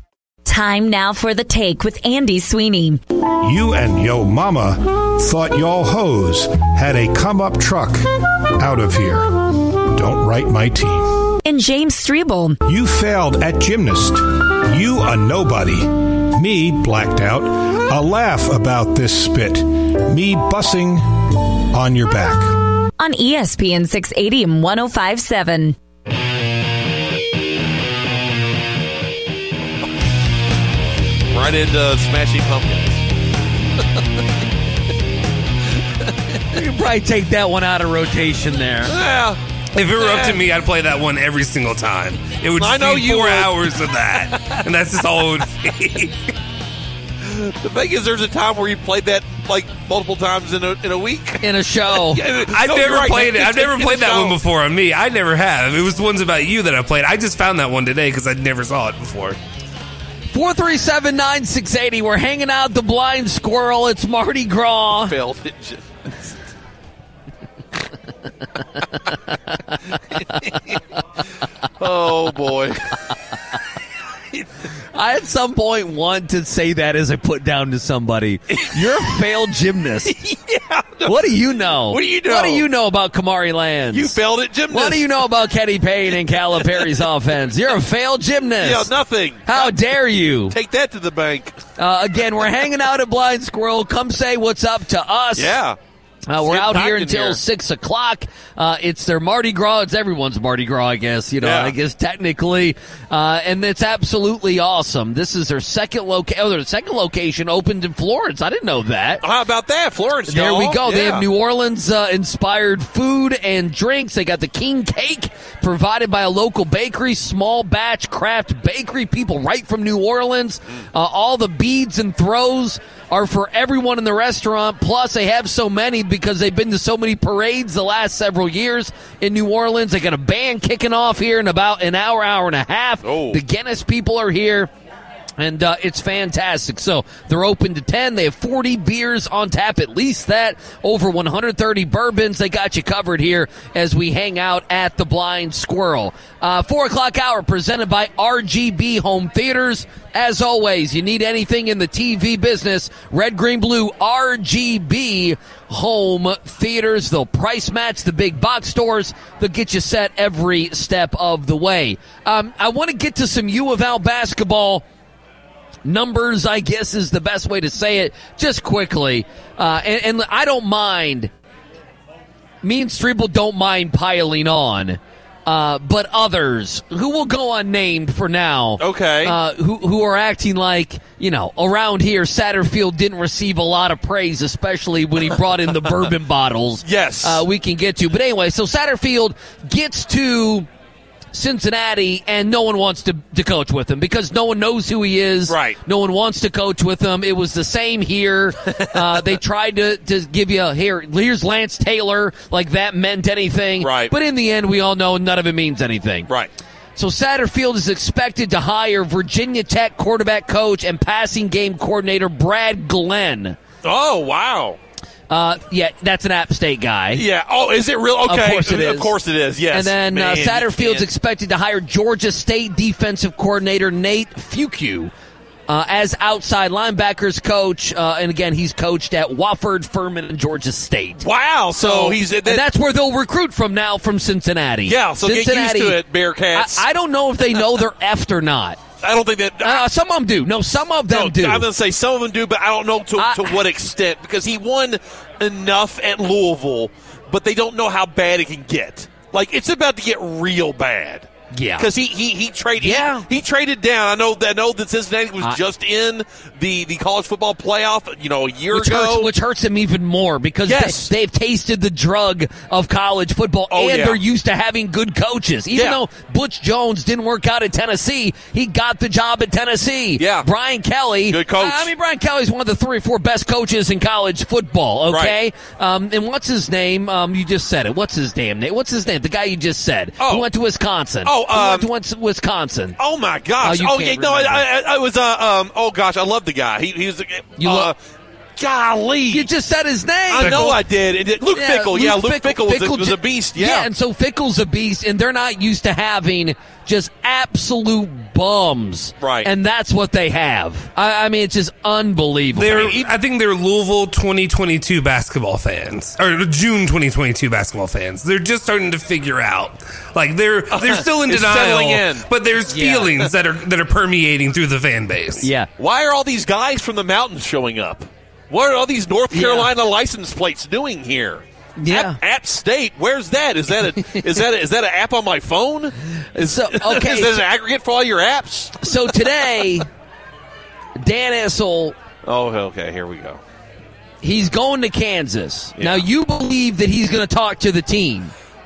Time now for the take with Andy Sweeney. You and yo mama thought y'all hoes had a come up truck out of here. Don't write my team. And James Strebel. You failed at gymnast. You a nobody. Me blacked out. A laugh about this spit. Me bussing on your back. on E ESPN 680 and 1057. Right into Smashing Pumpkins. You can probably take that one out of rotation there. If it were up to me, I'd play that one every single time. It would I just know be you four would. hours of that, and that's just all it would be. The thing is, there's a time where you played that like multiple times in a, in a week. In a show. I I've never played it. I've never played that one before on me. I never have. It was the ones about you that I played. I just found that one today because I never saw it before. 437 9680. We're hanging out the blind squirrel. It's Mardi Gras. Failed. It just- oh boy! I at some point want to say that as I put down to somebody. You're a failed gymnast. What do you know? What do you What know? do you know about Kamari Lands? You failed at gymnast. What do you know about Kenny Payne and Calipari's offense? You're a failed gymnast. Yeah, nothing. How dare you? Take that to the bank. Uh, again, we're hanging out at Blind Squirrel. Come say what's up to us. Yeah. Uh, we're Get out back here in until here. six o'clock. Uh, it's their Mardi Gras. It's everyone's Mardi Gras, I guess. You know, Yeah. I guess technically, uh, and it's absolutely awesome. This is their second location. Oh, their second location opened in Florence. I didn't know that. How about that, Florence? There we y'all. go. They Yeah. have New Orleans uh, inspired food and drinks. They got the king cake provided by a local bakery, small batch craft bakery, people right from New Orleans. Mm. Uh, all the beads and throws are for everyone in the restaurant. Plus, they have so many because they've been to so many parades the last several years in New Orleans. They got a band kicking off here in about an hour, hour and a half. Oh. The Guinness people are here and uh, it's fantastic. So they're open to 10. They have 40 beers on tap, at least that, over 130 bourbons. They got you covered here as we hang out at the Blind Squirrel. Uh, 4 o'clock hour presented by RGB Home Theaters. As always, you need anything in the TV business, red, green, blue, RGB Home Theaters. They'll price match the big box stores. They'll get you set every step of the way. Um, I want to get to some U of L basketball numbers, I guess is the best way to say it, just quickly. Uh, and, and I don't mind. Me and Strebel don't mind piling on. Uh, but others who will go unnamed for now, Okay. uh, who who are acting like you know around here, Satterfield didn't receive a lot of praise, especially when he brought in the bourbon bottles. Yes. uh, we can get to. But anyway, so Satterfield gets to Cincinnati, and no one wants to, to coach with him because no one knows who he is. Right. No one wants to coach with him. It was the same here. Uh, they tried to, to give you a here. Here's Lance Taylor. Like that meant anything. Right. But in the end, we all know none of it means anything. Right. So Satterfield is expected to hire Virginia Tech quarterback coach and passing game coordinator Brad Glenn. Oh wow. Uh, yeah, that's an App State guy. Yeah. Oh, is it real? Okay. Of course it is. Of course it is. Yes. And then uh, Man, you Satterfield's can't- expected to hire Georgia State defensive coordinator Nate Fuqua uh, as outside linebackers coach. Uh, and again, he's coached at Wofford, Furman, and Georgia State. Wow. So, he's and that, that's where they'll recruit from now from Cincinnati. yeah. So get Cincinnati. used to it, Bearcats. I, I don't know if they know they're effed or not. I don't think that. Uh, some of them do. No, some of them no, do. I'm gonna say some of them do, but I don't know to, I- to what extent because he won enough at Louisville, but they don't know how bad it can get. Like it's about to get real bad. Yeah. because he he he traded. Yeah. he, he traded down. I know that I know that Cincinnati was I- just in the the college football playoff. You know, a year which ago. hurts, which hurts them even more because Yes. they, have tasted the drug of college football Oh, and yeah. they're used to having good coaches. Even Yeah. though Butch Jones didn't work out at Tennessee, he got the job at Tennessee. Yeah. Brian Kelly. Good coach. I mean, Brian Kelly's one of the three or four best coaches in college football, okay? Um, and what's his name? Um, you just said it. What's his damn name? What's his name? The guy you just said. Oh. He went to Wisconsin. Oh, He went um, to Wis- Wisconsin. Oh my gosh! Oh, you Oh, yeah, can't no, I, I, remember. I was. Uh, um, oh gosh, I love the guy. He, he was. Uh, You uh, lo- golly, You just said his name. I know I did. And it- Luke Fickle, yeah, Luke Fickle, was, a, was ju- a beast. Yeah, and so Fickle's a beast, and they're not used to having just absolute bums. Right. And that's what they have. I, I mean, it's just unbelievable. They're, I think they're Louisville 2022 basketball fans or June 2022 basketball fans. They're just starting to figure out, like they're they're still in It's denial, settling in. but there's Yeah. feelings that are that are permeating through the fan base. yeah. why are all these guys from the mountains showing up? What are all these North Yeah. Carolina license plates doing here? Yeah. App, App State. Where's that? Is that a is that a, is that an app on my phone? Is, So, okay, is that so- an aggregate for all your apps? So today, Dan Issel Oh, okay. Here we go. He's going to Kansas. Yeah. Now you believe that he's going to talk to the team.